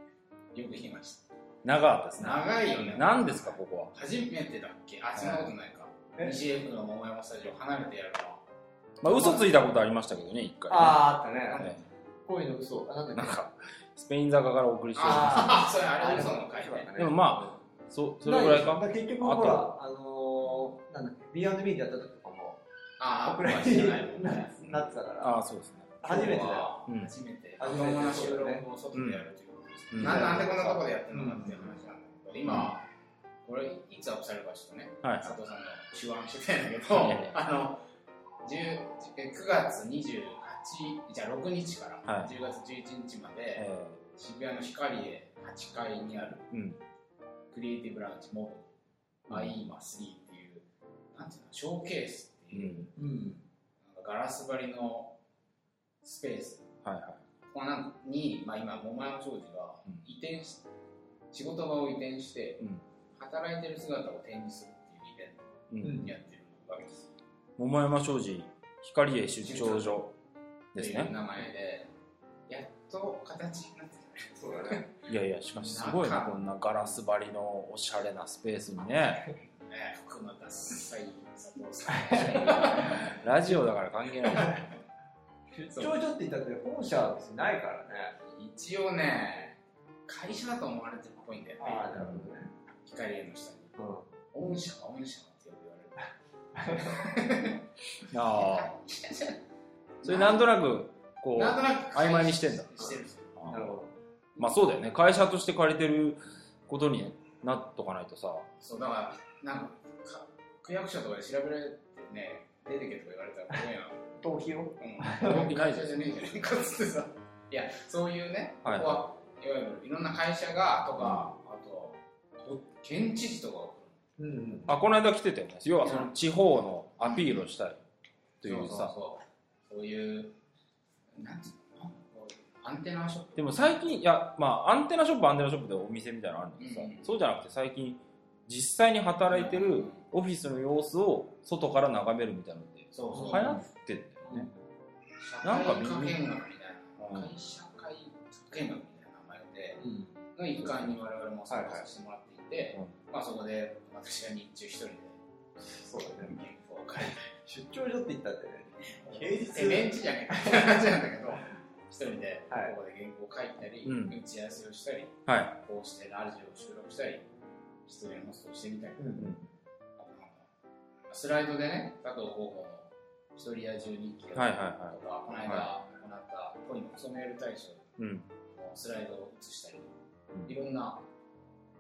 よく聞きまし長かったですた。ね長いよね。何ですかここは初めてだっけあ、そんなことないか。え BGF の桃山スタジオ離れてやるわ。まあ嘘ついたことありましたけどね一回ねあーあったね。ね恋の嘘。あ、なんだなっんけ。かスペイン坂からお送りしておりまああ、それあれでその回ね。すでもまあそそれぐらいかなでしょ結局あとほら、あのー、なんだっけ、B&B でやった時とかも、あ、僕らあにしてないもんなね。なってたから、ああそうですね初めてだよ。ようん初めて。初初めてめて収録を外でやるということでうすんね。ななんでこんなとこでやってるのかっていう話なんだけど、今、これいつアップされるかちょっとね、はい佐藤さんの手腕してたんだけはどい、あの、10 9月28じゃあ6日から、はい10月11日まで、え渋谷の光で8階にあるーうんクリエイティブラウンジモブ、アイーマ3っていう、なんていうの、ショーケースってういう、んうん。なんかガラス張りのスペースはいはいここなんかに、まあ、今、桃山商事がうん移転し、仕事場を移転して、うん働いてる姿を展示するっていうイううベンんトんをやってるわけです。桃山商事光栄出張所ですっていうね名前で、やっと形に なってきたそうだ ね。いやいやしかしすごいなこんなガラス張りのおしゃれなスペースにね服のダサい佐藤さん。ラジオだから関係ないですね出張所って言ったって本社は別にないからね。一応ね、会社だと思われてるっぽいんだよね。ああ、なる光栄の下に。ほ御社は御社ってよく言われる。ああ会社じゃそれなんとなくこなんとうなく曖昧にしてんだしてるすどね。なるほど。まあそうだよね会社として借りてることになっとかないとさそうだからなんかか区役所とかで調べられてね出てけとか言われたら 怖頭皮をい な興うん味ないじゃん会社じゃねえじゃねえかっつってさいやそういうねここはいは、いわゆるいろんな会社がとか、あとど県知事とかがうん。あこの間来てたよね要はその地方のアピールをしたいというそさうそうそうそういうなんつうのなんかこうアンテナショップでも最近いやまあアンテナショップはアンテナショップでお店みたいなのあるんだけどさ、うんうんそうじゃなくて最近実際に働いてうるんオフィスの様子を外から眺めるみたいなのでそうそう流行ってんだよね、社なん会か科見学みたいなうん会社会科見学みたいな名前でうん。の一環に我々も参加させてもらっていて、いはいまあ、そこで私が日中一人でそうだね。原稿を書いて出張所って言ったってね。えベンチじゃねえかって感じなんだけど一人でこはいこで原稿を書いたり、うん打ち合わせをしたりはい、こうしてラジオを収録したり出演ホストをしてみたりうん。あとなんかスライドでね佐藤候補の一人野獣日記とか、はいはいはいこの間行った恋のクソメール大賞うんのスライドを映したりうんいろんな、